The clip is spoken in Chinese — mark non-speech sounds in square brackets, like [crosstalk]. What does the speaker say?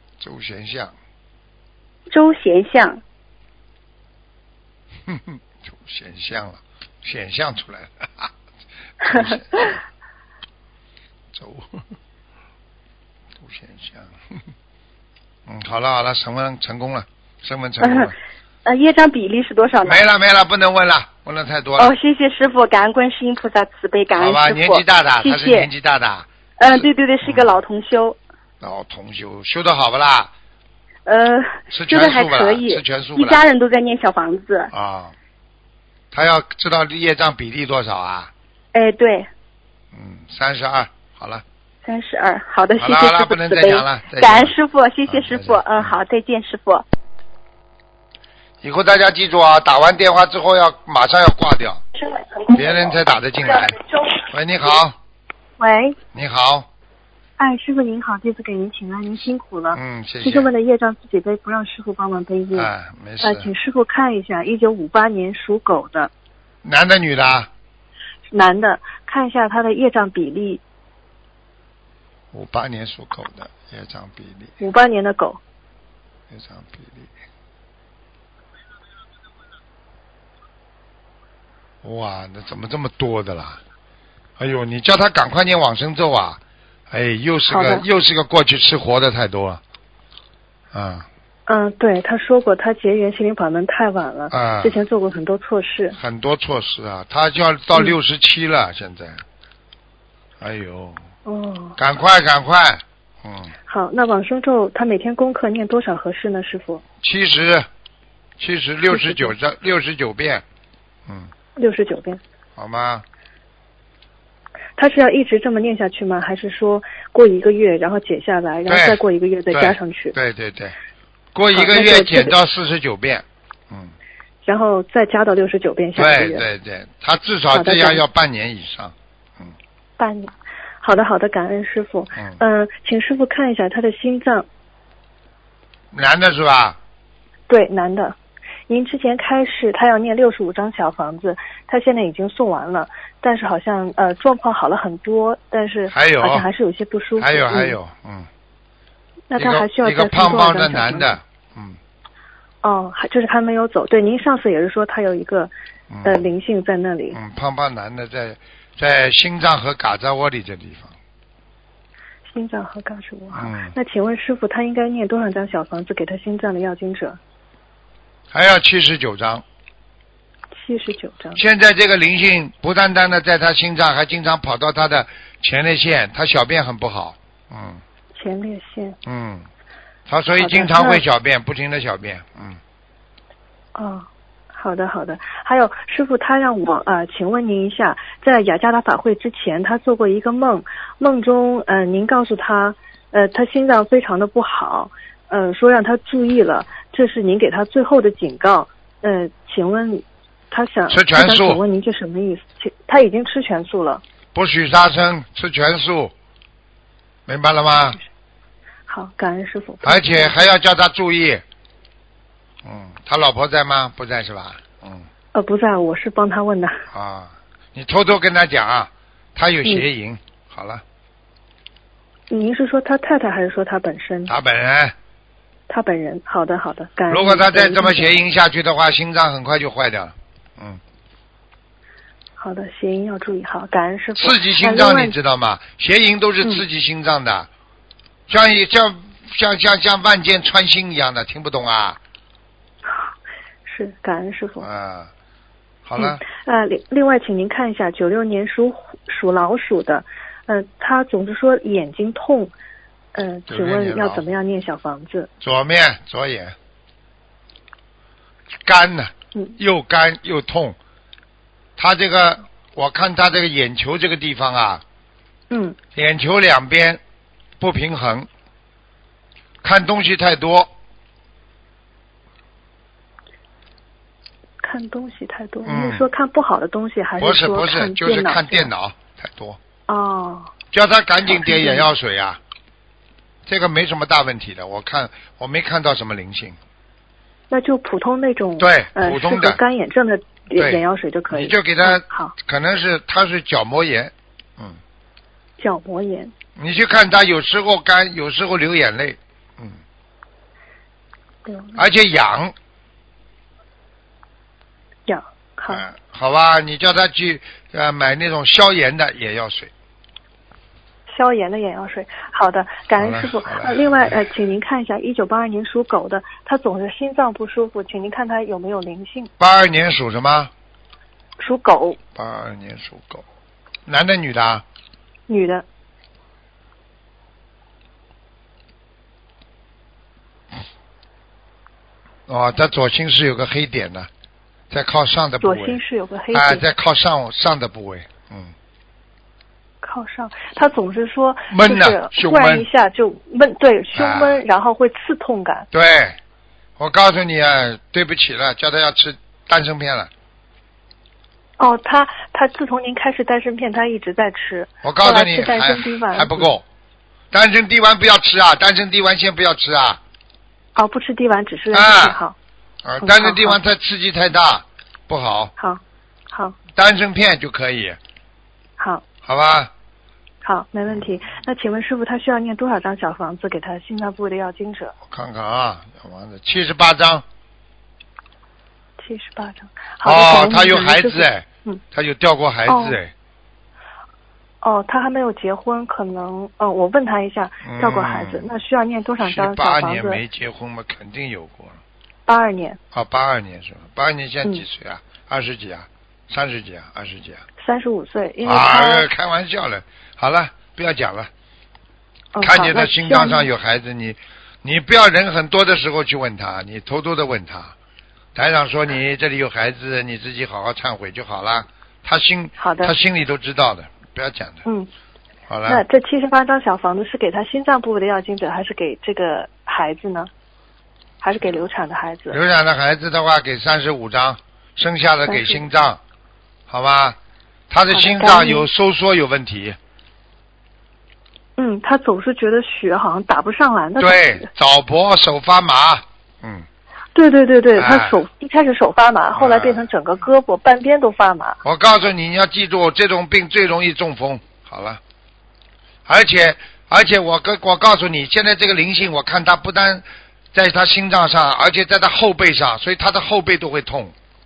周贤相， [laughs] 周贤向。哼哼，出显象了，显象啊出来了。 [laughs] 出显象走，出显象。 [laughs] 嗯，好了好了，审问成功了，审问成功 [laughs] 了， [laughs] 呃，业障比例是多少呢？没了没了，不能问了，问了太多了哦，。谢谢师傅，感恩观世音菩萨慈悲，感恩好师傅。吧，年纪大的，谢他是谢年。纪大的，嗯、对对对，是个老同修。老同修修的好不啦？呃吃，修全的还素不啦可以吃全素，不一啦家人都在念小房子。啊，他要知道业障比例多少啊？哎，对，嗯，三十二，好了，三十二。好的，好谢了谢好了师不傅能慈再悲讲了再见，感恩师傅，谢谢嗯师再傅。见嗯，好，再见，师傅。以后大家记住啊，打完电话之后要马上要挂掉，别人才打得进来。喂，你好，喂，你好，哎，师傅您好，弟子给您请安，您辛苦了。嗯，谢师谢兄。们的业障自己背，不让师傅帮忙背业。哎，没呃，事请。师傅看一下，一九五八年属狗的男的女的啊？男的，看一下他的业障比例。五八年属狗的，业障比例，五八年的狗，业障比例。哇，那怎么这么多的啦？哎呦，你叫他赶快念往生咒啊！哎，又是好个的又是个过去吃活的太多了，啊、嗯、对，他说过他结缘心灵法门太晚了，啊之前做过很多错事。很多措施啊，他就要到嗯六十七了，现在。哎呦，哦，赶快赶快，嗯，好，那往生咒他每天功课念多少合适呢，师傅？七十，七十六十九张六十九遍，嗯，六十九遍。好吗？他是要一直这么念下去吗？还是说过一个月然后解下来，然后对再过一个月再对加上去，对对对，过一好个那就月这减个到四十九遍，嗯，然后再加到六十九遍下个对月？对对，他至少好的这样感要半年以上，半年。好的好的，感恩师傅。嗯，嗯、请师傅看一下他的心脏，男的是吧？对，男的。您之前开示他要念六十五张小房子，他现在已经送完了，但是好像呃状况好了很多，但是还有好像还是有些不舒服。还有还嗯，有，嗯，那一他还需要个一个再送胖多少胖的张小房男子的，嗯哦，还就是还没有走。对，您上次也是说他有一个呃嗯灵性在那里，嗯，胖胖男的在在心脏和嘎扎窝里这地方，心脏和告诉我。嗯，那请问师傅，他应该念多少张小房子给他心脏的要经者？还要七十九张。七十九张。现在这个灵性不单单的在他心脏，还经常跑到他的前列腺，他小便很不好，嗯。前列腺嗯，他所以好的经常那会小便，不停的小便，嗯，哦，好的好的。还有师傅，他让我呃，请问您一下，在雅加达法会之前，他做过一个梦，梦中呃，您告诉他，呃，他心脏非常的不好，呃，说让他注意了，这是您给他最后的警告。呃，请问他想吃全他想素请问您这什么意思？请他已经吃全素了。不许杀生，吃全素，明白了吗？好，感恩师傅。而且还要叫他注意。嗯，他老婆在吗？不在是吧？嗯，呃，不在，我是帮他问的。啊，你偷偷跟他讲啊，他有邪淫。好了，您是说他太太还是说他本身？他本人，他本人。好的，好的，感恩。如果他再这么感恩邪淫下去的话，心脏很快就坏掉了。嗯，好的，谐音要注意好，感恩师傅。刺激心啊另脏，外你知道吗？邪淫都是刺激心脏的，像一像像像像万箭穿心一样的，听不懂啊？是感恩师傅。啊，好了，嗯。呃，另另外，请您看一下九六年属虎属老鼠的，呃，他总是说眼睛痛，呃， 96请问年要老怎么样念小房子？左面左眼干呢、嗯又干又痛。他这个，我看他这个眼球这个地方啊，嗯，眼球两边不平衡，看东西太多，看东西太多，嗯您是说看不好的东西，还不是说不是，看就是看电脑脑太多，吧？哦，叫他赶紧点眼药水啊。这个没什么大问题的，我看我没看到什么灵性，那就普通那种对呃普通的适合干眼症的对眼眼药水就可以。你就给他嗯好可能是他是角膜炎，嗯，角膜炎。你去看他有时候干，有时候流眼泪，嗯，对吧而且嗯痒，痒，好，嗯好吧，你叫他去呃买那种消炎的眼药水，消炎的眼药水。好的，感好恩嘞师傅。好嘞呃，另外呃，请您看一下，一九八二年属狗的，他总是心脏不舒服，请您看他有没有灵性。八二年属什么？属狗，八二年属狗，男的女的啊？女的，哦，他左心室有个黑点的，在靠上的部左心位，室有个黑啊，点，在靠上上的部位，嗯，靠上。他总是说闷就呐是胸灌闷一下就闷，对，胸啊闷，然后会刺痛感。对，我告诉你啊，对不起了，叫他要吃丹参片了。哦，他他自从您开始丹参片，他一直在吃。我告诉后来你，吃丹还参地丸还不够，丹参地丸不要吃啊，丹参地丸先不要吃啊，哦，不吃地丸，只是啊好，啊，嗯丹参地丸好太刺激太大，不好，好，好，丹参片就可以，好，好吧？好，没问题。那请问师傅，他需要念多少张小房子给他心脏部位的要经者？我看看啊，王子七十八章，七十八张。好的感哦，恩他有您孩师子傅哎，嗯他有掉过孩子哎，哦，他还没有结婚，可能嗯、我问他一下，照顾孩子，嗯那需要念多少七张小八房年子？没结婚嘛，肯定有过了。八二年，啊，八二年是吧？八二年现在嗯几岁啊？二十几啊？三十几啊？二十几啊？三十五岁，因为他、啊，开玩笑了。好了，不要讲了。嗯、看见好他那心需要脏上念有孩子，你你不要人很多的时候去问他，你偷偷的问他。台长说你这里有孩子，你自己好好忏悔就好了。他心好的他心里都知道的，不要讲的。嗯，好那了，这七十八张小房子是给他心脏部位的要经者，还是给这个孩子呢？还是给流产的孩子？流产的孩子的话，给三十五张，生下的给35心脏，好吧？他的好的心感脏恩有您收缩有问题，嗯，他总是觉得血好像打不上来。那对，早搏手发麻，嗯，对对对对，哎嗯他手一开始手发麻，后来变成整个胳膊半边都发麻。我告诉你，你要记住，这种病最容易中风。好了，而且而且我跟我告诉你，现在这个灵性，我看他不单在他心脏上，而且在他后背上，所以他的后背都会痛。